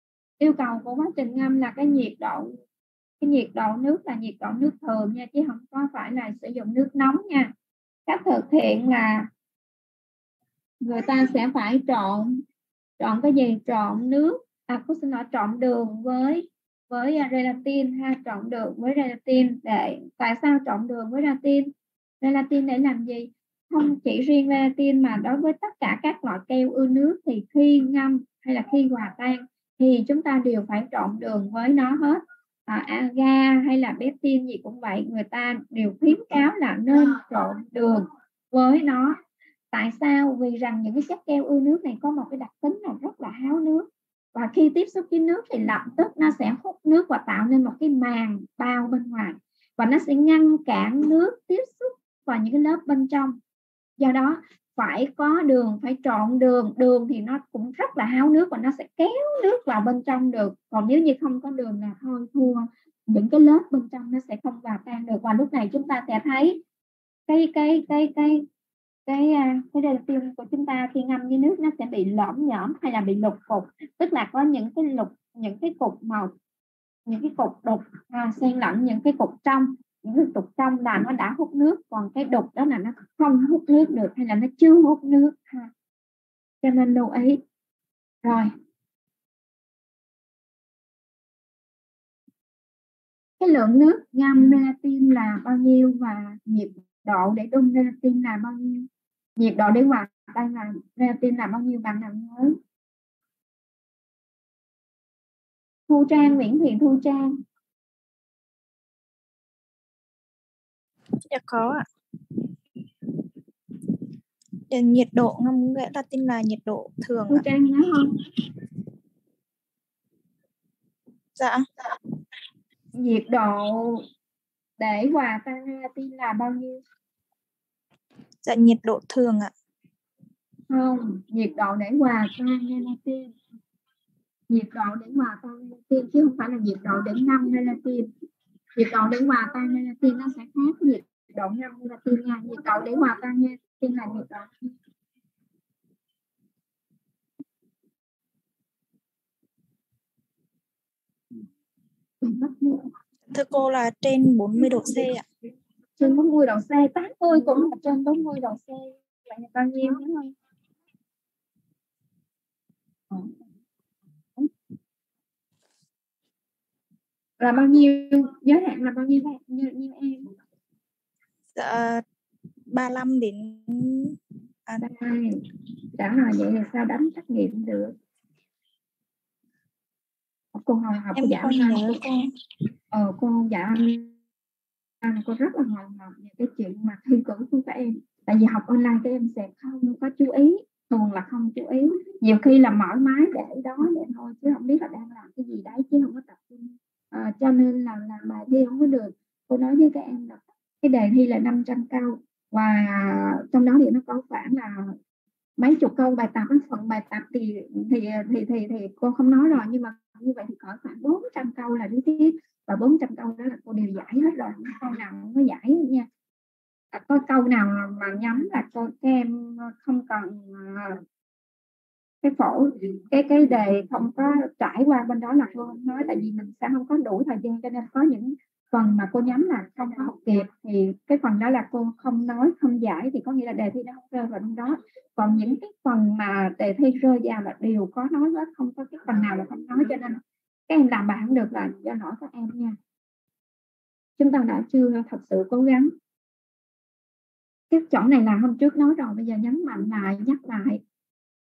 yêu cầu của quá trình ngâm là cái nhiệt độ cái nhiệt độ nước là nhiệt độ nước thường nha chứ không có phải là sử dụng nước nóng nha. Cách thực hiện là người ta sẽ phải trộn trộn cái gì? Trộn nước à cô xin lỗi trộn đường với với à, gelatin ha trộn đường với gelatin để tại sao trộn đường với gelatin gelatin để làm gì? Không chỉ riêng gelatin mà đối với tất cả các loại keo ưa nước thì khi ngâm hay là khi hòa tan thì chúng ta đều phải trộn đường với nó hết. À, aga hay là pectin gì cũng vậy người ta đều khuyến cáo là nên trộn đường với nó. Tại sao? Vì rằng những cái chất keo ưa nước này có một cái đặc tính là rất là háo nước và khi tiếp xúc với nước thì lập tức nó sẽ hút nước và tạo nên một cái màng bao bên ngoài. Và nó sẽ ngăn cản nước tiếp xúc vào những cái lớp bên trong. Do đó, phải có đường, phải trộn đường. Đường thì nó cũng rất là háo nước và nó sẽ kéo nước vào bên trong được. Còn nếu như không có đường là thôi, thua, những cái lớp bên trong nó sẽ không vào tan được. Và lúc này chúng ta sẽ thấy cái cái cái cái cái à, cái cái tim của chúng ta khi ngâm với nước nó sẽ bị lõm nhõm hay là bị lục cục. Tức là có những cái lục những cái cục màu những cái cục đục à, xen lẫn những cái cục trong. Những cái cục trong là nó đã hút nước còn cái đục đó là nó không hút nước được hay là nó chưa hút nước ha. Cho nên lưu ý. Rồi. Cái lượng nước ngâm gelatin là bao nhiêu và nhiệt độ để đun gelatin là bao nhiêu? Nhiệt độ để hòa tan là gelatin là bao nhiêu bạn nào nhớ thu trang nguyễn thị thu trang. Dạ có ạ. Nhiệt độ ngâm gelatin là nhiệt độ thường thu trang nhớ không? Dạ. Nhiệt độ để hòa tan gelatin là bao nhiêu? Dạ nhiệt độ thường ạ. Không nhiệt độ để hòa tan gelatin nhiệt độ để hòa tan gelatin chứ không phải là nhiệt độ để ngâm gelatin nhiệt độ để hòa tan gelatin nó sẽ khác nhiệt độ ngâm gelatin nha. Nhiệt độ để hòa tan gelatin là nhiệt độ thưa cô là trên 40 độ C ạ. Trên 40 độ C 80 cũng là trên 40 độ C. Vậy là bao nhiêu đúng không? Là bao nhiêu? Giới hạn là bao nhiêu như, như em? Dạ 35 đến à đây trả lời vậy thì sao? Đánh trắc nghiệm được cô hồi học em cô giảm không nhớ cô ờ cô dạ cô rất là hồi hộp về cái chuyện mà thi cử của các em. Tại vì học online các em sẽ không có chú ý thường là không chú ý. Nhiều khi là mở máy để đó vậy thôi chứ không biết là đang làm cái gì đấy chứ không có tập trung. À, cho nên là làm bài thi không có được. Cô nói với các em là cái đề thi là 500 câu và trong đó thì nó có khoảng là mấy chục câu bài tập phần bài tập thì thì thì thì, thì cô không nói rồi nhưng mà như vậy thì có khoảng 400 câu là lý thuyết và 400 câu đó là cô đều giải hết rồi câu nào cũng có giải nha. À, có câu nào mà nhắm là cô các em ờ, không cần ờ, cái phổ cái cái đề không có trải qua bên đó là cô không nói tại vì mình sẽ không có đủ thời gian cho nên có những phần mà cô nhắm là không có học kịp thì cái phần đó là cô không nói, không giải thì có nghĩa là đề thi nó không rơi vào trong đó. Còn những cái phần mà đề thi rơi vào là đều có nói hết, không có cái phần nào là không nói, cho nên các em làm bài không được là do lỗi các em nha. Chúng ta đã chưa thật sự cố gắng. Cái chỗ này là hôm trước nói rồi, bây giờ nhấn mạnh lại, nhắc lại.